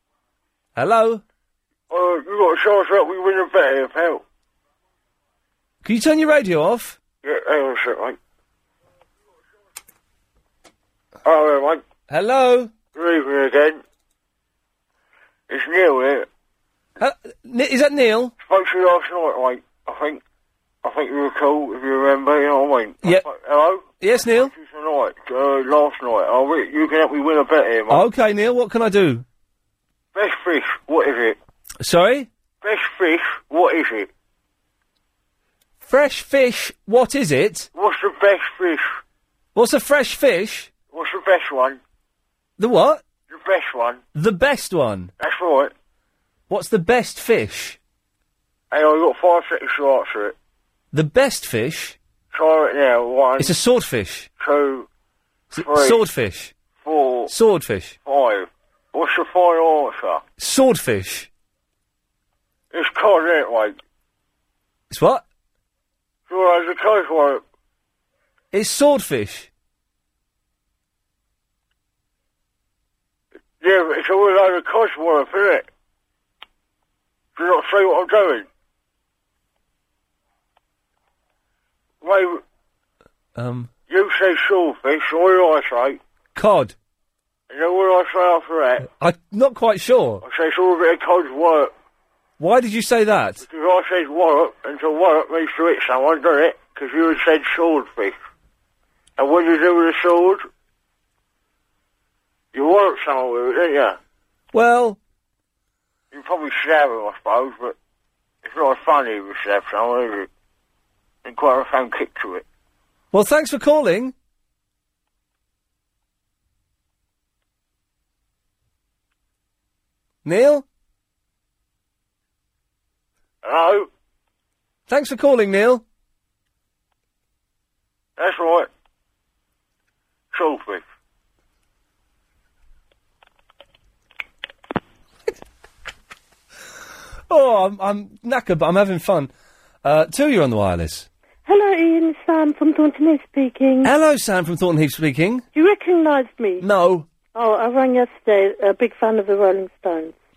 Hello? uh, you got a show us up, we win a bet if hell. Can you turn your radio off? Yeah, hang on a sec, mate. Hello, there, mate. Hello? Good evening again. It's Neil here. Uh, Ni- is that Neil? Spoke to you last night, mate. I think, I think you were cool, if you remember, you know what I mean? Yeah. Hello? Yes, Neil? It's Tonight, uh, last night. Oh, wait, you can help me win a bet here, mate. Okay, Neil, what can I do? Best fish, what is it? Sorry? Best fish, what is it? Fresh fish, what is it? What's the best fish? What's a fresh fish? What's the best one? The what? The best one. The best one. That's right. What's the best fish? Hang on, you've got five seconds to answer it. The best fish? Try it now. One, It's a swordfish. two, S- Three. Swordfish. four, Swordfish. five. What's the final answer? Swordfish. It's correct, mate. It's what? You're the close one. It's swordfish. Yeah, but it's all a load of cosworth, isn't it? Do you not see what I'm doing? Mate, Um, you say swordfish, what do I say? cod. And then what do I say after that? I'm not quite sure. I say it's all a bit of cosworth. Why did you say that? Because I said wallop, and to wallop means to hit someone, doesn't it? Because you had said swordfish. And what do you do with a sword? You wallop someone with it, don't you? Well, You probably stab him, I suppose, but it's not funny if you stab someone, is it? And quite a fun kick to it. well, thanks for calling. Neil? Hello? Thanks for calling, Neil. That's right. Swordfish. Oh, I'm, I'm knackered, but I'm having fun. Uh, two, you're on the wireless. Hello, Ian. It's Sam from Thornton Heath speaking. Hello, Sam from Thornton Heath speaking. You recognised me? No. Oh, I rang yesterday. A big fan of the Rolling Stones.